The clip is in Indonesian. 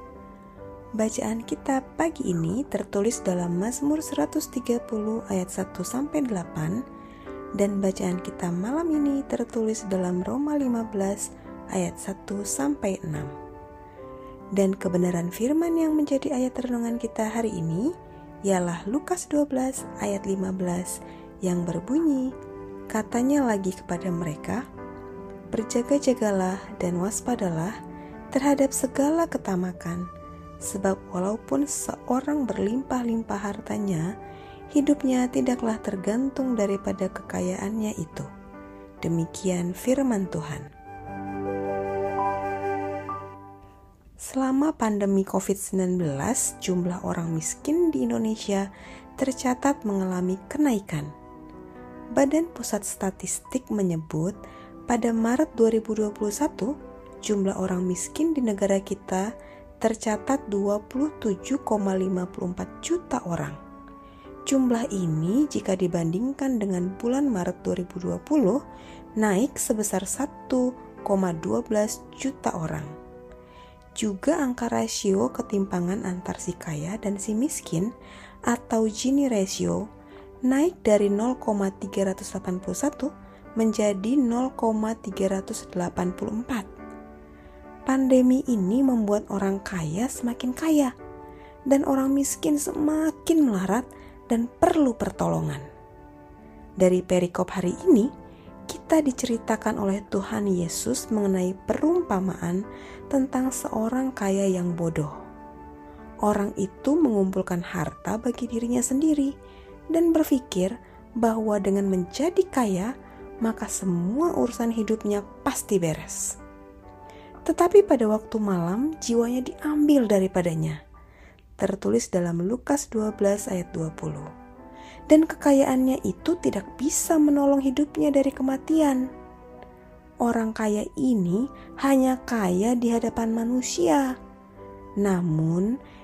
Bacaan kita pagi ini tertulis dalam Mazmur 130 ayat 1 sampai 8 dan bacaan kita malam ini tertulis dalam Roma 15 ayat 1 sampai 6. Dan kebenaran firman yang menjadi ayat renungan kita hari ini ialah Lukas 12 ayat 15 yang berbunyi, katanya lagi kepada mereka, Berjaga-jagalah dan waspadalah terhadap segala ketamakan, sebab walaupun seorang berlimpah-limpah hartanya, hidupnya tidaklah tergantung daripada kekayaannya itu. Demikian firman Tuhan. Selama pandemi COVID-19, jumlah orang miskin di Indonesia tercatat mengalami kenaikan. Badan Pusat Statistik menyebut pada Maret 2021, jumlah orang miskin di negara kita tercatat 27,54 juta orang. Jumlah ini jika dibandingkan dengan bulan Maret 2020 naik sebesar 1,12 juta orang. Juga angka rasio ketimpangan antar si kaya dan si miskin atau Gini ratio naik dari 0,381 menjadi 0,384. Pandemi ini membuat orang kaya semakin kaya dan orang miskin semakin melarat dan perlu pertolongan. Dari perikop hari ini, kita diceritakan oleh Tuhan Yesus mengenai perumpamaan tentang seorang kaya yang bodoh. Orang itu mengumpulkan harta bagi dirinya sendiri dan berpikir bahwa dengan menjadi kaya, maka semua urusan hidupnya pasti beres. Tetapi pada waktu malam, jiwanya diambil daripadanya. Tertulis dalam Lukas 12 ayat 20 dan kekayaannya itu tidak bisa menolong hidupnya dari kematian. Orang kaya ini hanya kaya di hadapan manusia, namun